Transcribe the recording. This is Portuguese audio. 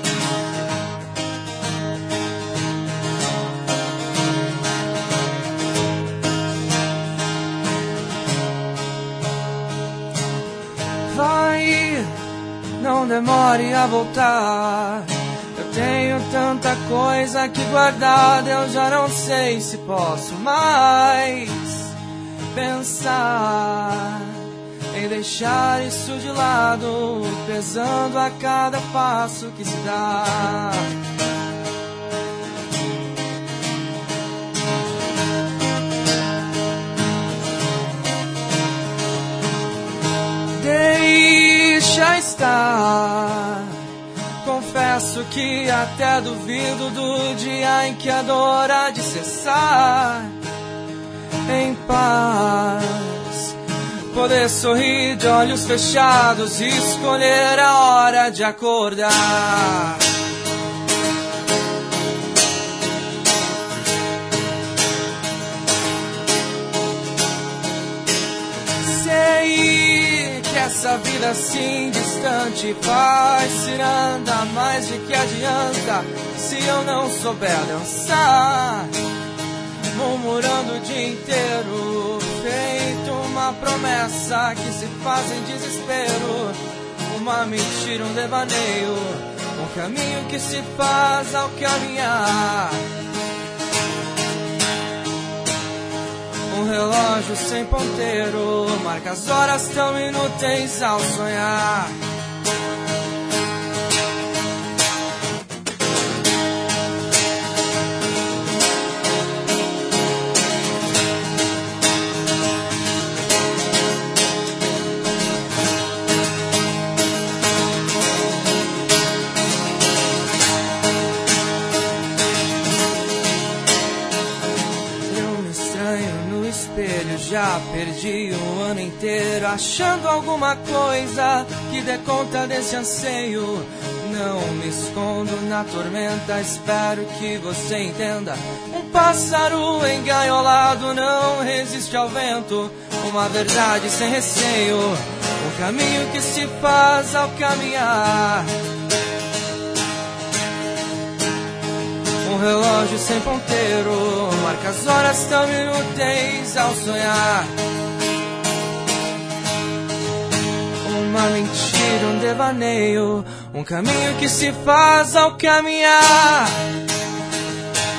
não demore a voltar. Eu tenho tanta coisa que guardada, eu já não sei se posso mais pensar em deixar isso de lado, pesando a cada passo que se dá. Deixa estar. Confesso que até duvido do dia em que a dor há de cessar. Em paz, poder sorrir de olhos fechados e escolher a hora de acordar. Sei que essa vida assim distante faz ciranda, mas de que adianta se eu não souber dançar? Murmurando o dia inteiro, feito uma promessa que se faz em desespero, uma mentira, um devaneio, um caminho que se faz ao caminhar. Um relógio sem ponteiro marca as horas tão inúteis ao sonhar. Eu me estranho no espelho, já perdi um ano inteiro achando alguma coisa que dê conta desse anseio. Não me escondo na tormenta, espero que você entenda. Um pássaro engaiolado não resiste ao vento, uma verdade sem receio, um caminho que se faz ao caminhar. Um relógio sem ponteiro marca as horas tão inúteis ao sonhar. Uma mentira, um devaneio, um caminho que se faz ao caminhar.